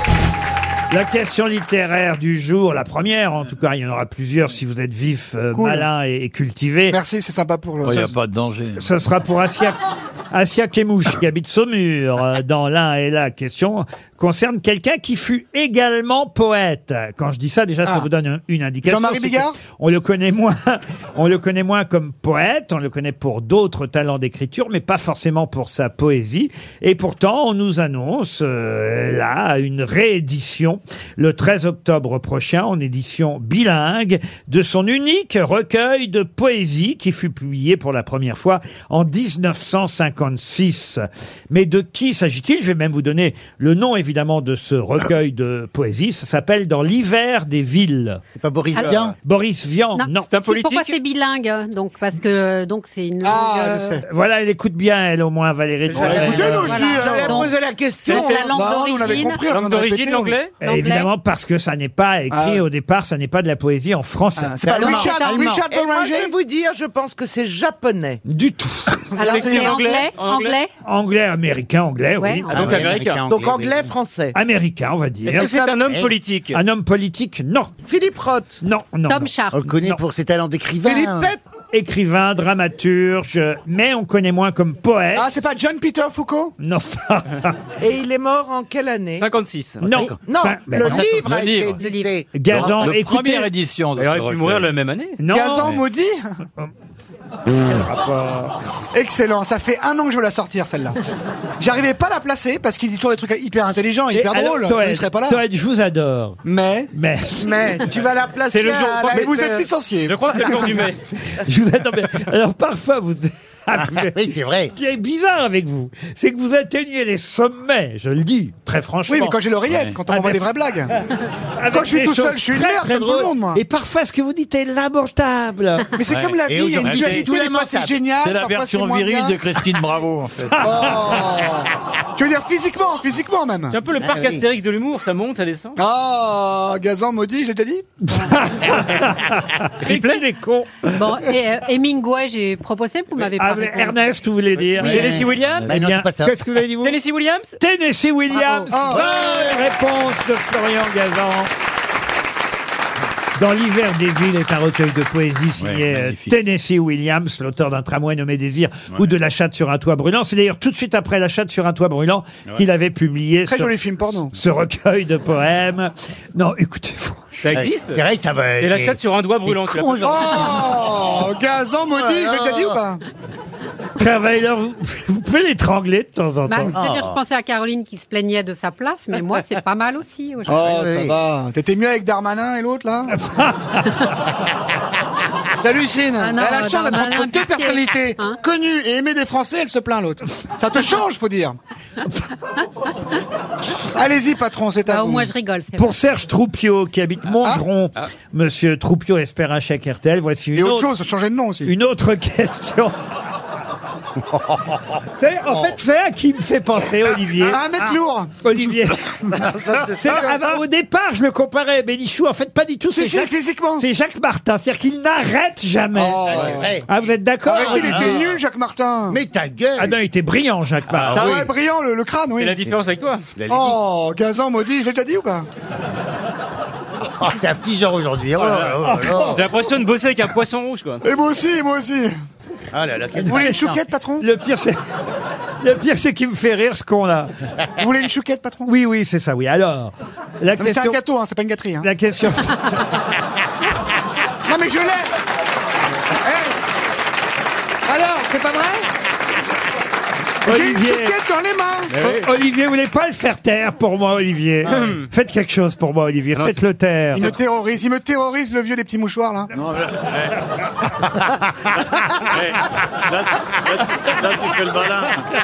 La question littéraire du jour, la première en tout cas, il y en aura plusieurs si vous êtes vif, euh, Cool. malin et, et cultivé. Merci, c'est sympa pour le. Oh, Il n'y a pas de danger. Ce sera pour Asia, Asia Kemouche, qui habite Saumur, euh, dans l'un et la question concerne quelqu'un qui fut également poète. Quand je dis ça, déjà, ça Ah. vous donne un- une indication. Jean-Marie c'est que Bigard On le connaît moins, on le connaît moins comme poète, on le connaît pour d'autres talents d'écriture, mais pas forcément pour sa poésie. Et pourtant, on nous annonce, euh, là, une réédition le 13 octobre prochain, en édition bilingue, de son unique recueil de poésie qui fut publié pour la première fois en 1956. Mais de qui s'agit-il Je vais même vous donner le nom, évidemment, de ce recueil de poésie. Ça s'appelle Dans l'hiver des villes. c'est pas Boris Alors- Vian Boris Vian, non. C'est un Si, pourquoi politique c'est bilingue Donc parce que donc c'est une langue. Ah, euh, je sais. Bah, Voilà, elle écoute bien, elle, au moins, Valérie. Trierweiler. écouté, nous voilà. aussi. J'avais Donc, posé euh, la sur question. la langue Bah, euh, on l'avait d'origine. compris, on Langue l'a répété, d'origine, on- l'anglais Euh, Évidemment, parce que ça n'est pas Ah écrit ouais. Ah, au départ, ça n'est pas de la poésie en français. C'est pas Allemand. Richard, Allemand. Richard Et moi, je vais Doranger vous dire, je pense que c'est japonais. Du tout. Alors C'est c'est anglais, anglais, anglais Ah, anglais. Anglais, américain, anglais, Ouais, oui. anglais. Donc américain. Donc anglais, français. Américain, on va Est-ce dire. que c'est un homme Eh. politique Un homme politique, non. Philippe Roth. Non, non. non. Tom Sharp. On le connaît Non. pour ses talents d'écrivain. Philippe Pet. Écrivain, dramaturge, mais on connaît moins comme poète. Ah, c'est pas John Peter Foucault Non. Et il est mort en quelle année 56. non. Non, Ça- le ben, non. livre Le a été livre. édité. Gazan, La écoutez. première édition. de Il ce aurait pu recueil. mourir la même année. Non. Gazan maudit rapport. Excellent, ça fait un an que je veux la sortir celle-là. J'arrivais pas à la placer parce qu'il dit toujours des trucs hyper intelligents, Et hyper alors, drôles. Toed, Il serait pas là. Toed, je vous adore. Mais. Mais Mais tu vas la placer. C'est le jour- à la- Mais vous êtes euh, licencié. Je crois que c'est le jour du mai. je vous adore. mais- Alors parfois vous. Oui, c'est vrai. Ah, Ce qui est bizarre avec vous, c'est que vous atteignez les sommets, je le dis, très franchement. Oui, mais quand j'ai l'oreillette, Ouais. quand on m'envoie des vraies blagues. quand je suis des tout seul, choses je suis une très, merde très comme tout le drôles. monde, moi. Et parfois, ce que vous dites est lamentable. Mais c'est Ouais. comme la vie, Et il y a une aujourd'hui, dualité, tout est des fois c'est mentable. génial. C'est la parfois, c'est version moins virile bien. de Christine Bravo, en fait. Oh. Tu veux dire physiquement, physiquement même. C'est un peu le parc Astérix de l'humour, ça monte, ça descend. Ah, Gazan maudit, je l'ai déjà dit Ripley des cons. Bon, et, euh, Hemingway, j'ai proposé, vous m'avez pas Ah, mais répondu. Ernest, vous voulez dire Tennessee Williams Bah Eh non, bien, c'est pas ça. qu'est-ce que vous avez dit vous Tennessee Williams Tennessee Williams. Bravo. Ah. Bonne réponse de Florian Gazan. Dans l'hiver des villes est un recueil de poésie signé Ouais, euh, magnifique. Tennessee Williams, l'auteur d'un tramway nommé Désir ou de La chatte sur un toit brûlant. C'est d'ailleurs tout de suite après La chatte sur un toit brûlant qu'il avait publié Très ce, joli film porno. ce recueil de poèmes. Non, écoutez, faut- Ça existe C'est vrai, ça va. Et la chatte sur un doigt brûlant. tu l'as pas- Oh, Gazan maudit, je l'ai déjà dit ou pas Trierweiler, vous, vous pouvez l'étrangler de temps en Bah, Ah. temps. c'est-à-dire, je pensais à Caroline qui se plaignait de sa place, mais moi, c'est pas mal aussi. aujourd'hui. Oh, ça va. T'étais mieux avec Darmanin et l'autre, là T'hallucines. Ah non, elle a la chance d'être Darmanin, entre deux pitié. personnalités, Hein connues et aimées des Français, elle se plaint l'autre. Ça te change, faut dire. Allez-y, patron, c'est à Bah, au vous. moins, je rigole. c'est Pour Serge Troupiot, qui Ah. habite Montgeron, Monsieur Troupiot espère un chèque RTL. Voici Et une autre autre, chose, changer de nom aussi. une autre question. C'est- en fait, c'est à qui me fait penser, Olivier. Ah. Un mec lourd. Olivier. C'est- sûr. avant- au départ, je le comparais à Bénichou. En fait, pas du tout. Si, C'est si, Jacques, physiquement. c'est Jacques Martin. C'est-à-dire qu'il n'arrête jamais. Oh, ouais, ouais. Ah, vous êtes d'accord Arrêtez, il était Olivier nul, Jacques Martin. Mais ta gueule Ah non, il était brillant, Jacques Martin. Ah ouais, brillant, le, le crâne, oui. C'est la différence avec toi. Oh, Gazan, maudit, je l'ai déjà dit ou pas Oh, t'es affligeant aujourd'hui. Oh là là, oh là là. J'ai l'impression de bosser avec un poisson rouge, quoi. Et moi aussi, et moi aussi. Ah là là, quel Vous voulez une bâtard. chouquette, patron Le pire, c'est. Le pire, c'est qu'il me fait rire ce qu'on a. Vous voulez une chouquette, patron Oui, oui, c'est ça, oui. Alors, la Non, mais c'est un question. gâteau, hein, c'est pas une gâterie. Hein. La question. Non, mais je l'ai Hey. Alors, c'est pas vrai J'ai une Olivier. chouquette dans les mains O- Olivier, vous voulez pas le faire taire pour moi, Olivier Faites quelque chose pour moi, Olivier. Faites-le taire. Il me terrorise, il me terrorise le vieux des petits mouchoirs là. Eh,